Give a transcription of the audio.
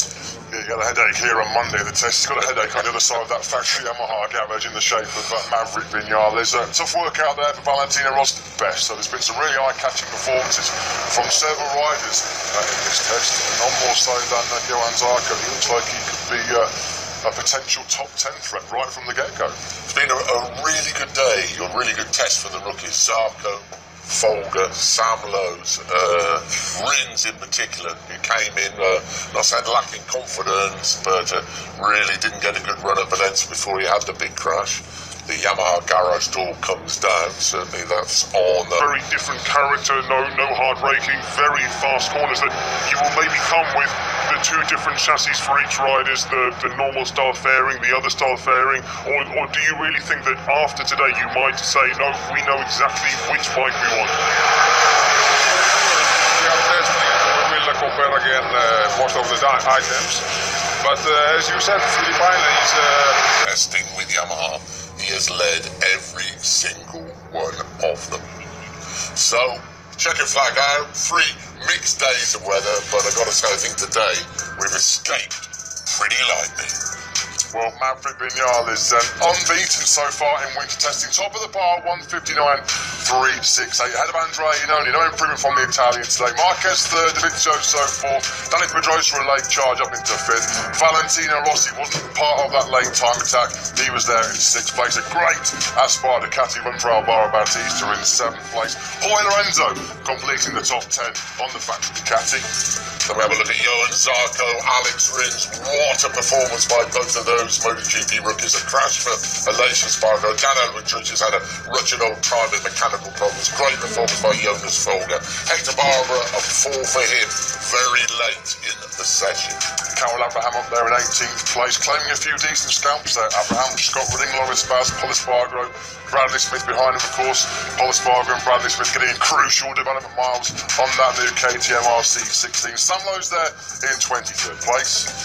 He got a headache here on Monday. The test. He's got a headache on the other side of that factory Yamaha garage in the shape of uh, Maverick Vinales. Uh, tough work out there for Valentino Rossi at best. So there's been some really eye-catching performances from several riders uh, in this test. None more so than uh, Johann Zarco. He looks like he could be uh, a potential top 10 threat right from the get-go. It's been a, a really good day, a really good test for the rookies. Zarco, Folger, Sam Lowes, uh, Rins in particular, who came in, uh, not saying lacking confidence, but uh, really didn't get a good run at Valencia before he had the big crash. The Yamaha garage door comes down, certainly that's on. Uh, Very different character, no no hard braking, very fast corners that you will maybe come with the two different chassis for each riders, the, the normal style fairing, the other style fairing, or, or do you really think that after today you might say, no, we know exactly which bike we want? We are testing. We will compare again uh, most of the di- items. But uh, as you said, Filipina is uh, testing with Yamaha. He has led every single one of them. So, check your flag out. Three mixed days of weather, but i got to say, I think today we've escaped pretty lightly. Well, Maverick Vinales um, unbeaten so far in winter testing. Top of the bar, 159.368. Ahead of Andrea Iannone. No improvement from the Italian today. Marquez third, Dovizioso fourth. Dani Pedrosa a late charge up into fifth. Valentino Rossi wasn't part of that late time attack. He was there in sixth place. A great Aspar Ducati run for Alvaro Bautista in seventh place. Hoy Lorenzo completing the top 10 on the factory Ducati. We have a look at Johann Zarco, Alex Rins. What a performance by both of those MotoGP rookies. A crash for Aleix Espargaro. Dan Elwintrich has had a wretched old time with mechanical problems. Great performance by Jonas Folger. Hector Barbera, a four for him. Very late in the session. Karel Abraham up there in 18th place, claiming a few decent scalps there. Abraham, Scott Redding, Loris Baz, Pol Espargaro, Bradley Smith behind him, of course. Pol Espargaro and Bradley Smith getting in crucial development miles on that new KTM RC16. Sam Lowes there in 23rd place.